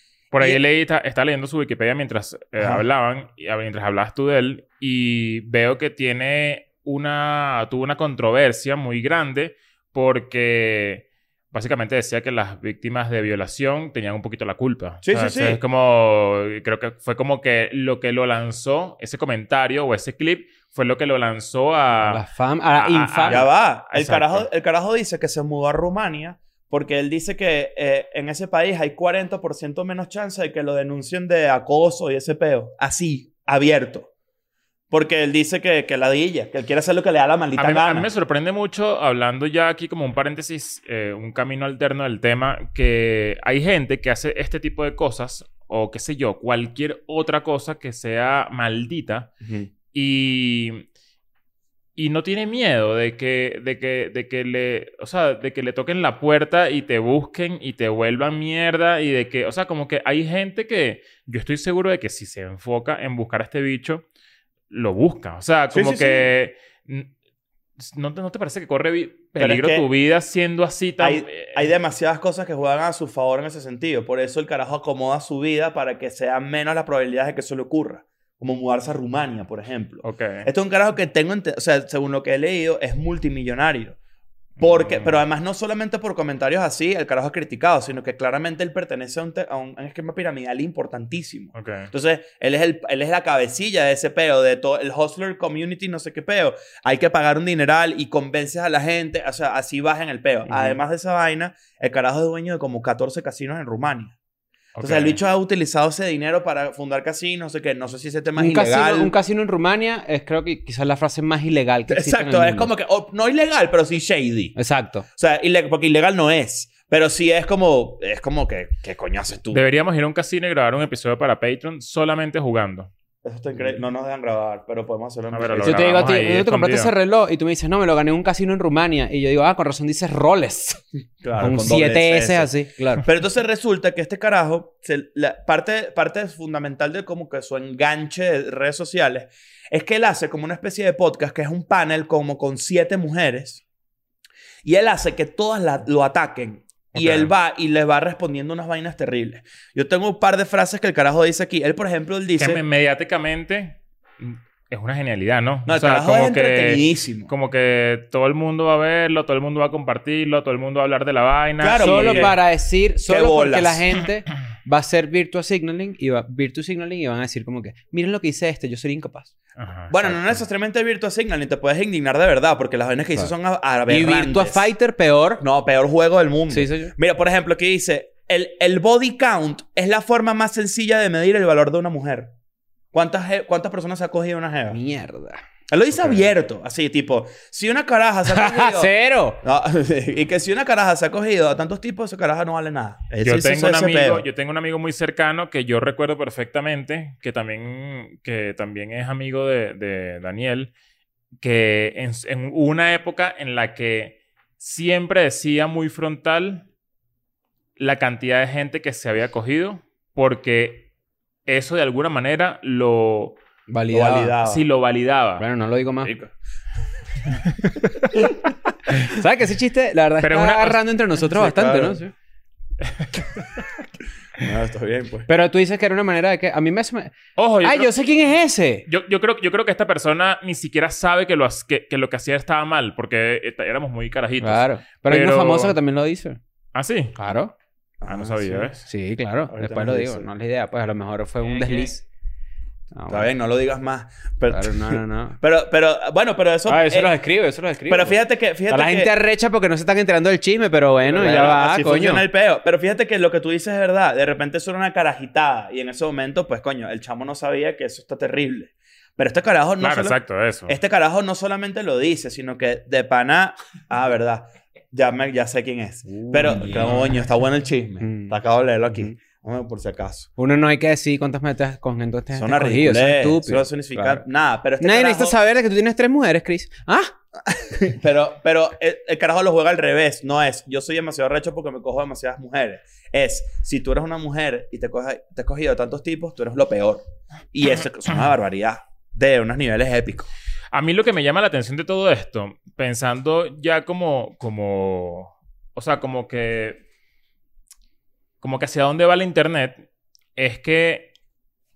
Por ahí Y- leí, está- estaba leyendo su Wikipedia mientras eh, Ajá. hablaban, y, ah, mientras hablabas tú de él, y veo que tiene una, tuvo una controversia muy grande porque básicamente decía que las víctimas de violación tenían un poquito la culpa. Sí, sí, entonces sí. Es como, creo que fue como que lo que lo lanzó, ese comentario o ese clip, fue lo que lo lanzó a... la fam, a la ah, infam. ah, Ya va. El Exacto. carajo, el carajo dice que se mudó a Rumania porque él dice que eh, en ese país hay 40% menos chance de que lo denuncien de acoso y ese peo. Así, abierto. Porque él dice que, que ladilla, que él quiere hacer lo que le da la maldita A mí, a gana. mí me sorprende mucho, hablando ya aquí como un paréntesis, eh, un camino alterno del tema, que hay gente que hace este tipo de cosas, o qué sé yo, cualquier otra cosa que sea maldita, Ujú. y, y no tiene miedo de que, de, que, de, que le, o sea, de que le toquen la puerta y te busquen y te vuelvan mierda y de que, o sea, como que hay gente que yo estoy seguro de que si se enfoca en buscar a este bicho, lo busca. O sea, Sí, como sí, que... n- ¿No te, ¿No te parece que corre vi- Pero es peligro que tu vida siendo así tan... eh, Hay demasiadas cosas que juegan a su favor en ese sentido. Por eso el carajo acomoda su vida para que sean menos las probabilidades de que eso le ocurra. Como mudarse a Rumania, por ejemplo. Ok. Este es un carajo que tengo, ente- o sea, según lo que he leído, es multimillonario. Porque, Mm. pero además no solamente por comentarios así, el carajo es criticado, sino que claramente él pertenece a un, te- a un- a un esquema piramidal importantísimo. Ok. Entonces, él es, el, él es la cabecilla de ese peo, de todo el hustler community, no sé qué peo. Hay que pagar un dineral y convences a la gente, o sea, así baja en el peo. Ujú. Además de esa vaina, el carajo es dueño de como 14 casinos en Rumania. ok. Entonces, el bicho ha utilizado ese dinero para fundar casinos, no sé qué, no sé si ese tema Un, es ilegal. casino, un casino en Rumania es creo que quizás la frase más ilegal que existe. Exacto, es como que o- no ilegal, pero sí shady. O Exacto. sea, ile- porque ilegal no es, pero sí es como es como que qué coño haces tú. Deberíamos ir a un casino y grabar un episodio para Patreon solamente jugando. Eso está increíble. No nos dejan grabar, pero podemos hacerlo en A ver, video. lo Yo te digo a ti, grabamos ahí, "Oye, tú te compraste ese escondido". reloj y tú me dices, no, me lo gané en un casino en Rumania. Y yo digo, ah, con razón dices roles. Claro, con, con doble 7 S S. así, claro. Pero entonces resulta que este carajo, se- la parte, parte fundamental de como que su enganche de redes sociales es que él hace como una especie de podcast que es un panel como con siete mujeres y él hace que todas la- lo ataquen. Y Ok. él va y le va respondiendo unas vainas terribles. Yo tengo un par de frases que el carajo dice aquí. Él, por ejemplo, él dice... que mediáticamente mm, es una genialidad, ¿no? No, el carajo es entretenidísimo. como que todo el mundo va a verlo, todo el mundo va a compartirlo, todo el mundo va a hablar de la vaina. Claro, solo porque- para decir, solo porque bolas. la gente va a hacer virtual signaling y va virtual signaling y van a decir como que, miren lo que hice este, yo sería incapaz. Ajá, Bueno, no exacto. necesariamente Virtua Signal, ni te puedes indignar de verdad, porque las vainas que hizo son a- aberrantes. Y Virtua Fighter peor. No, peor juego del mundo. Sí, soy yo. Mira, por ejemplo, aquí dice, el, el body count es la forma más sencilla de medir el valor de una mujer. ¿Cuántas, je- cuántas personas se ha cogido una jeva? Mierda. Él lo dice Ok. abierto, así, tipo, si una caraja se ha cogido... Ah, Cero. No, y que si una caraja se ha cogido a tantos tipos, esa caraja no vale nada. Ese- Yo ese- tengo, un ese amigo, peo. yo tengo un amigo muy cercano que yo recuerdo perfectamente, que también, que también es amigo de, de Daniel, que en, en una época en la que siempre decía muy frontal la cantidad de gente que se había cogido, porque eso de alguna manera lo, Lo Validado. validaba. sí lo validaba. Bueno, no lo digo más. Marico. ¿Sabes que ese chiste, la verdad, Pero está una- agarrando entre nosotros Sí, bastante, claro. ¿no? Sí. No, está bien, pues. Pero tú dices que era una manera de que... A mí me... hace- Ojo, yo, Ay, creo, Ah, yo sé quién es ese. yo- yo creo, yo creo que esta persona ni siquiera sabe que lo, ha- que, que lo que hacía estaba mal, porque eh, éramos muy carajitos. Claro. Pero hay uno Pero- famoso que también lo dice. ¿Ah, sí? Claro. Ah, no Ah, sabía, sí. ¿ves? Sí, claro. Ahorita Después me lo digo. dice. No es la idea. Pues a lo mejor fue un ¿Qué? desliz. Ah, Está bueno. bien, no lo digas más. Pero, Claro, no, no, no. pero, pero, bueno, pero eso... ah, eso eh, los escribe, eso los escribe. pero fíjate que... Fíjate Está la que- gente arrecha porque no se están enterando del chisme, pero bueno, ya Claro, va, así coño. funciona el peo. Pero fíjate que lo que tú dices es verdad. De repente eso era una carajitada. Y en ese momento, pues coño, el chamo no sabía que eso está terrible. Pero este carajo no, claro, solo- exacto, eso. este carajo no solamente lo dice, sino que de pana. Ah, verdad. Ya, me- ya sé quién es. Pero, bien. coño, está bueno el chisme. Uh, Mm. Te acabo de leerlo aquí. Ujú. Vamos, por si acaso. Uno no hay que decir cuántas metas con entonces Son ridículas. Eso no significa nada. Pero este Nadie carajo- necesita saber de que tú tienes tres mujeres, Chris. Ah, Pero, pero el, el carajo lo juega al revés. No es, yo soy demasiado recho porque me cojo demasiadas mujeres. Es, si tú eres una mujer y te, coge- te has cogido de tantos tipos, tú eres lo peor. Y eso es una barbaridad. De unos niveles épicos. A mí lo que me llama la atención de todo esto, pensando ya como, como, o sea, como que, como que hacia dónde va la internet, es que